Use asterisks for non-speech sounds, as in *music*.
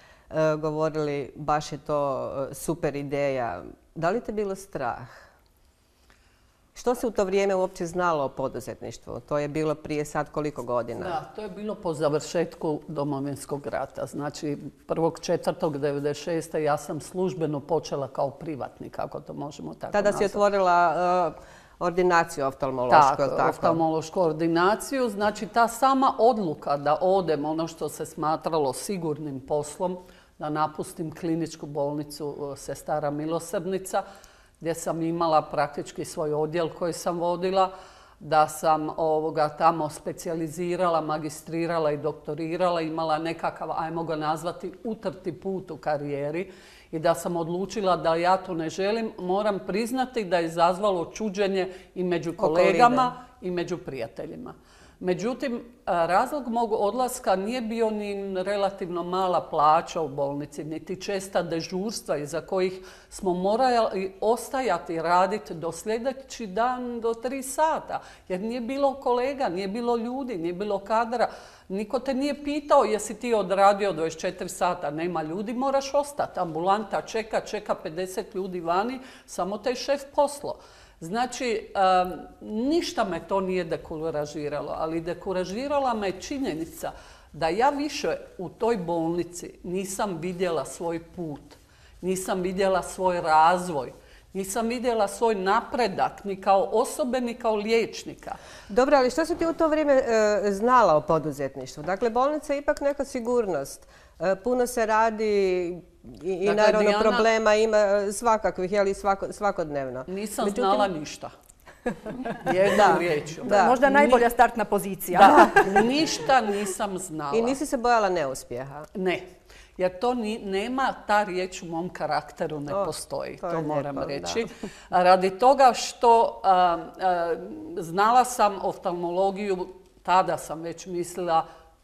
govorili baš je to super ideja. Da li te bilo strah? Što se u to vrijeme uopće znalo o poduzetništvu? To je bilo prije sad koliko godina? Da, to je bilo po završetku domovinskog rata. Znači, 1.4.1996. ja sam službeno počela kao privatnik, ako to možemo tako Tada si otvorila uh, ordinaciju oftalmološku, tako, tako? oftalmološku ordinaciju. Znači, ta sama odluka da odem ono što se smatralo sigurnim poslom, da napustim kliničku bolnicu uh, Sestara Milosrdnica, gdje sam imala praktički svoj odjel koji sam vodila, da sam ovoga tamo specijalizirala, magistrirala i doktorirala, imala nekakav, ajmo ga nazvati, utrti put u karijeri i da sam odlučila da ja to ne želim, moram priznati da je izazvalo čuđenje i među kolegama i među prijateljima. Međutim, razlog mog odlaska nije bio ni relativno mala plaća u bolnici, niti česta dežurstva iza kojih smo morali ostajati raditi do sljedeći dan do tri sata. Jer nije bilo kolega, nije bilo ljudi, nije bilo kadra. Niko te nije pitao jesi ti odradio 24 sata. Nema ljudi, moraš ostati. Ambulanta čeka, čeka 50 ljudi vani, samo te šef poslo. Znači, ništa me to nije dekuražiralo, ali dekuražirala me činjenica da ja više u toj bolnici nisam vidjela svoj put, nisam vidjela svoj razvoj, nisam vidjela svoj napredak ni kao osobe ni kao liječnika. Dobro, ali što si ti u to vrijeme e, znala o poduzetništvu? Dakle, bolnica je ipak neka sigurnost. E, puno se radi i, dakle, naravno problema ima e, svakakvih, jeli svakodnevno. Nisam znala ništa. *laughs* Jednom riječju. Da. Možda najbolja startna pozicija. Da, *laughs* ništa nisam znala. I nisi se bojala neuspjeha? Ne. Jer to nema, ta riječ u mom karakteru ne postoji, to, moram reći. Radi toga što znala sam oftalmologiju, tada sam već mislila